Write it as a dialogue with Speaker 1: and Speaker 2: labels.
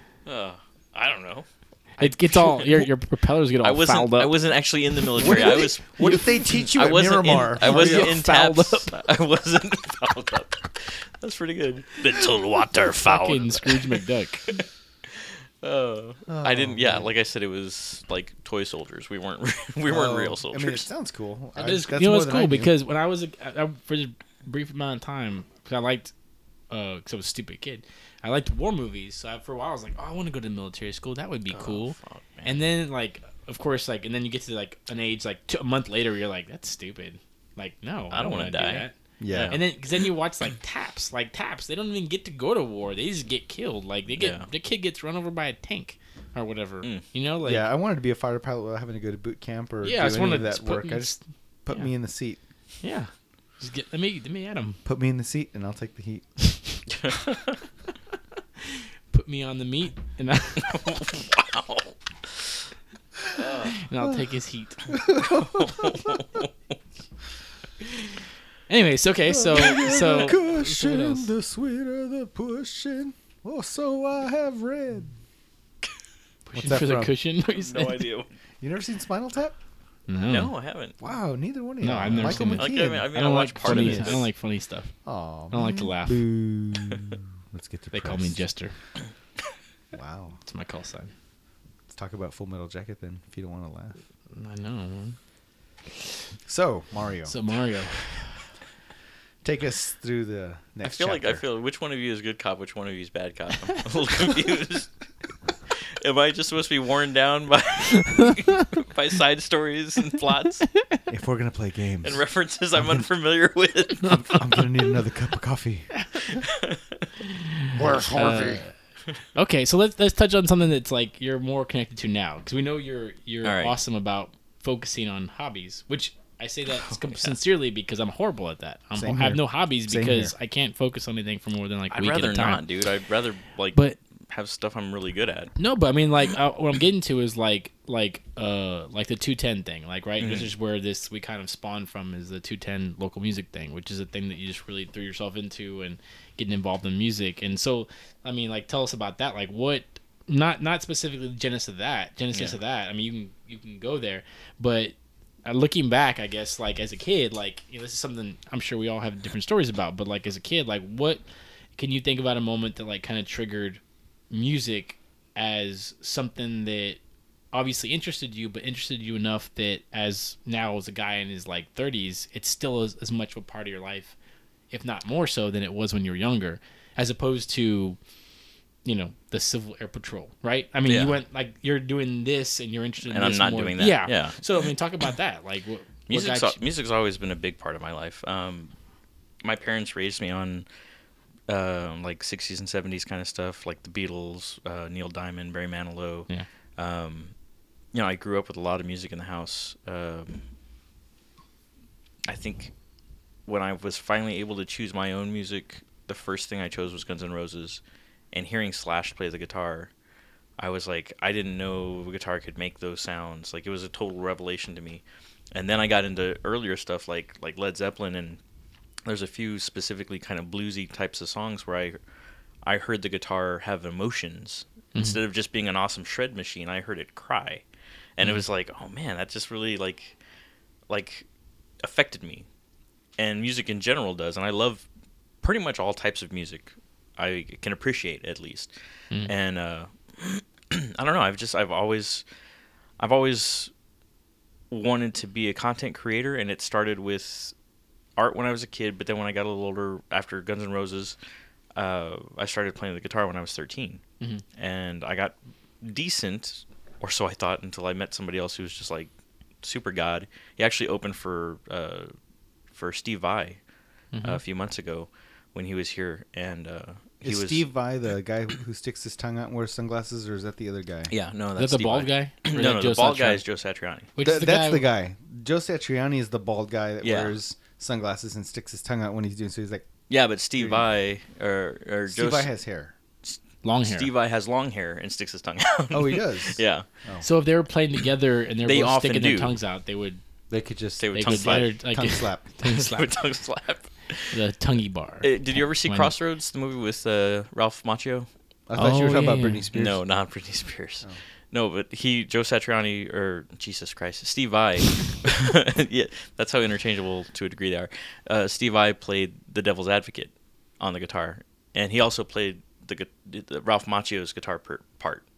Speaker 1: Uh, I don't know.
Speaker 2: It gets all your your propellers get all
Speaker 1: I wasn't.
Speaker 2: fouled up.
Speaker 1: I wasn't actually in the military.
Speaker 3: did
Speaker 1: I
Speaker 3: they-
Speaker 1: was.
Speaker 3: What if they teach you
Speaker 1: I
Speaker 3: at
Speaker 1: wasn't. In,
Speaker 3: Miramar?
Speaker 1: I wasn't
Speaker 3: Yeah.
Speaker 1: in
Speaker 2: fouled
Speaker 1: taps. I wasn't fouled up. That's pretty good. Little water
Speaker 2: fucking Scrooge McDuck.
Speaker 1: Oh. I didn't. Yeah, like I said, it was like toy soldiers. We weren't. We weren't
Speaker 3: Oh,
Speaker 1: real
Speaker 3: I mean, it
Speaker 1: soldiers.
Speaker 3: sounds cool. I-
Speaker 2: It is-
Speaker 3: that's
Speaker 2: you know
Speaker 3: more
Speaker 2: it's
Speaker 3: than I
Speaker 2: cool
Speaker 3: knew.
Speaker 2: because when I was a, I, I, for just a brief amount of time, because I liked, because I was a stupid kid, I liked war movies. So I, for a while, I was like, oh, I want to go to military school. That would
Speaker 3: Oh,
Speaker 2: be cool.
Speaker 1: Oh, fuck, man.
Speaker 2: and then like, of course, like, and then you get to like an age like two, a month later, you're like, that's stupid. Like, no, I, don't
Speaker 1: don't wanna
Speaker 2: want to do
Speaker 1: die.
Speaker 2: that.
Speaker 3: yeah.
Speaker 2: And then, cause then you watch like taps, like taps. They don't even get to go to war. They just get killed. Like they get
Speaker 1: Yeah.
Speaker 2: the kid gets run over by a tank or whatever.
Speaker 1: Mm.
Speaker 2: You know, like
Speaker 3: yeah, I wanted to be a fighter pilot without having to go to boot camp or
Speaker 2: yeah.
Speaker 3: do
Speaker 2: I just
Speaker 3: any
Speaker 2: want
Speaker 3: of that
Speaker 2: to
Speaker 3: work. I just put me in the seat.
Speaker 2: yeah. Just get let me let me at him.
Speaker 3: Put me in the seat and I'll take the heat.
Speaker 2: Put me on the meat and I
Speaker 1: wow.
Speaker 2: and I'll take his heat. Anyways, okay, so so so what else?
Speaker 3: the sweeter the pushing. Oh, so I have read.
Speaker 2: Pushing
Speaker 3: that
Speaker 2: for
Speaker 3: from?
Speaker 2: the cushion. what you
Speaker 1: No
Speaker 2: said?
Speaker 1: idea.
Speaker 3: You never seen Spinal Tap?
Speaker 2: No.
Speaker 1: No, I haven't.
Speaker 3: Wow, neither one of you.
Speaker 2: No, I've never
Speaker 3: Michael
Speaker 2: seen it.
Speaker 1: Like, I
Speaker 3: McKean.
Speaker 1: mean, I, mean,
Speaker 2: I don't
Speaker 1: watched
Speaker 2: like
Speaker 1: part of
Speaker 2: funny.
Speaker 1: it.
Speaker 2: I don't like funny stuff.
Speaker 3: Aw,
Speaker 2: I don't like to
Speaker 3: man.
Speaker 1: Ah.
Speaker 2: laugh.
Speaker 3: Boo. Let's get to
Speaker 2: They call me Jester.
Speaker 3: Wow.
Speaker 2: It's my call sign.
Speaker 3: Let's talk about Full Metal Jacket then, if you don't want to laugh.
Speaker 2: I know.
Speaker 3: So Mario,
Speaker 2: So Mario.
Speaker 3: take us through the
Speaker 1: I
Speaker 3: next.
Speaker 1: feel like I
Speaker 3: chapter.
Speaker 1: feel which one of you is good cop, which one of you is bad cop. I'm a little confused. Am I just supposed to be worn down by by side stories and plots
Speaker 3: If we're gonna play games,
Speaker 1: and references I'm unfamiliar with?
Speaker 3: I'm, I'm gonna need another cup of coffee.
Speaker 1: Uh,
Speaker 3: Where's Harvey?
Speaker 2: Okay, so let's let's touch on something that's like you're more connected to now because we know you're you're
Speaker 1: All right.
Speaker 2: awesome about focusing on hobbies, which I say that
Speaker 1: Oh,
Speaker 2: com- sincerely because I'm horrible at that. I'm,
Speaker 3: Same
Speaker 2: I have
Speaker 3: here.
Speaker 2: no hobbies
Speaker 3: Same
Speaker 2: because
Speaker 3: here.
Speaker 2: I can't focus on anything for more than like a
Speaker 1: I'd
Speaker 2: week at
Speaker 1: rather
Speaker 2: a time.
Speaker 1: not, dude. I'd rather like
Speaker 2: But-
Speaker 1: have stuff I'm really good at.
Speaker 2: No, but I mean, like, uh, what I'm getting to is like, like, uh, like the 210 thing, like, right? This is where this we kind of spawned from is the 210 local music thing, which is a thing that you just really threw yourself into and getting involved in music. And so, I mean, like, tell us about that. Like, what? Not not specifically the genesis of that. Genesis
Speaker 1: Yeah.
Speaker 2: of that. I mean, you can you can go there, but uh, looking back, I guess, like as a kid, like you know, this is something I'm sure we all have different stories about. But like as a kid, like what can you think about a moment that like kind of triggered music as something that obviously interested you, but interested you enough that as now as a guy in his like 30s, it's still as, as much of a part of your life, if not more so than it was when you were younger, as opposed to, you know, the Civil Air Patrol, right? I mean,
Speaker 1: Yeah.
Speaker 2: you went like you're doing this and you're interested, in
Speaker 1: And I'm
Speaker 2: this
Speaker 1: not
Speaker 2: more-
Speaker 1: doing that.
Speaker 2: Yeah,
Speaker 1: Yeah.
Speaker 2: So I mean, talk about that. Like, what, what
Speaker 1: Music's,
Speaker 2: got
Speaker 1: al-
Speaker 2: you-
Speaker 1: music's always been a big part of my life. Um, my parents raised me on um, like 60s and 70s kind of stuff, like the Beatles, uh, Neil Diamond, Barry Manilow.
Speaker 2: Yeah.
Speaker 1: Um, you know, I grew up with a lot of music in the house. Um, I think when I was finally able to choose my own music, the first thing I chose was Guns N' Roses. And hearing Slash play the guitar, I was like, I didn't know guitar could make those sounds. Like it was a total revelation to me. And then I got into earlier stuff like like Led Zeppelin and there's a few specifically kind of bluesy types of songs where I I heard the guitar have emotions instead of just being an awesome shred machine. I heard it cry, and it was like, oh man, that just really like like affected me, and music in general does. And I love pretty much all types of music. I can appreciate at least, and uh, I don't know. I've just I've always I've always wanted to be a content creator, and it started with art when I was a kid. But then when I got a little older, after Guns N' Roses, uh, I started playing the guitar when I was 13,
Speaker 2: Mhm.
Speaker 1: Mm-hmm. and I got decent, or so I thought, until I met somebody else who was just like super god. He actually opened for uh, for Steve Vai uh, a few months ago when he was here, and uh, he
Speaker 3: Is
Speaker 1: was
Speaker 3: Steve Vai the guy who sticks his tongue out and wears sunglasses, or is that the other guy?
Speaker 1: Yeah, no,
Speaker 2: Is
Speaker 1: that's
Speaker 2: that the
Speaker 1: Steve
Speaker 2: bald
Speaker 1: Vai.
Speaker 2: guy? Or is
Speaker 1: no,
Speaker 2: that
Speaker 1: no,
Speaker 2: Joe
Speaker 1: the bald
Speaker 2: Satriani?
Speaker 1: guy is Joe Satriani.
Speaker 2: Which
Speaker 3: Th-
Speaker 2: is the
Speaker 3: that's
Speaker 2: guy,
Speaker 3: the guy. Joe Satriani is the bald guy that
Speaker 1: Yeah.
Speaker 3: wears sunglasses and sticks his tongue out when he's doing so. He's like,
Speaker 1: Yeah, but Steve
Speaker 3: There
Speaker 1: Vai or or
Speaker 3: Steve
Speaker 1: Joe
Speaker 3: Vai has hair.
Speaker 2: long hair.
Speaker 1: Steve Vai has long hair and sticks his tongue out.
Speaker 3: Oh, he does.
Speaker 1: yeah,
Speaker 2: So if they were playing together and they were
Speaker 1: They
Speaker 2: both
Speaker 1: often
Speaker 2: sticking
Speaker 1: do.
Speaker 2: their tongues out, they would
Speaker 3: They could just
Speaker 1: They would
Speaker 2: they
Speaker 1: tongue
Speaker 2: would
Speaker 1: slap.
Speaker 2: they're, like,
Speaker 3: tongue slap.
Speaker 2: tongue
Speaker 1: with
Speaker 2: slap.
Speaker 1: tongue slap.
Speaker 2: the tonguey bar.
Speaker 1: Uh, did you ever see
Speaker 2: Why not?
Speaker 1: Crossroads, the movie with uh, Ralph Macchio?
Speaker 3: I thought you were
Speaker 2: Oh,
Speaker 3: talking
Speaker 2: yeah.
Speaker 3: about Britney Spears.
Speaker 1: No, not Britney Spears.
Speaker 3: Oh.
Speaker 1: No, but he, Joe Satriani, or Jesus Christ, Steve Vai. yeah, that's how interchangeable to a degree they are. Uh, Steve Vai played the Devil's Advocate on the guitar, and he also played the, gu- the Ralph Macchio's guitar per, part.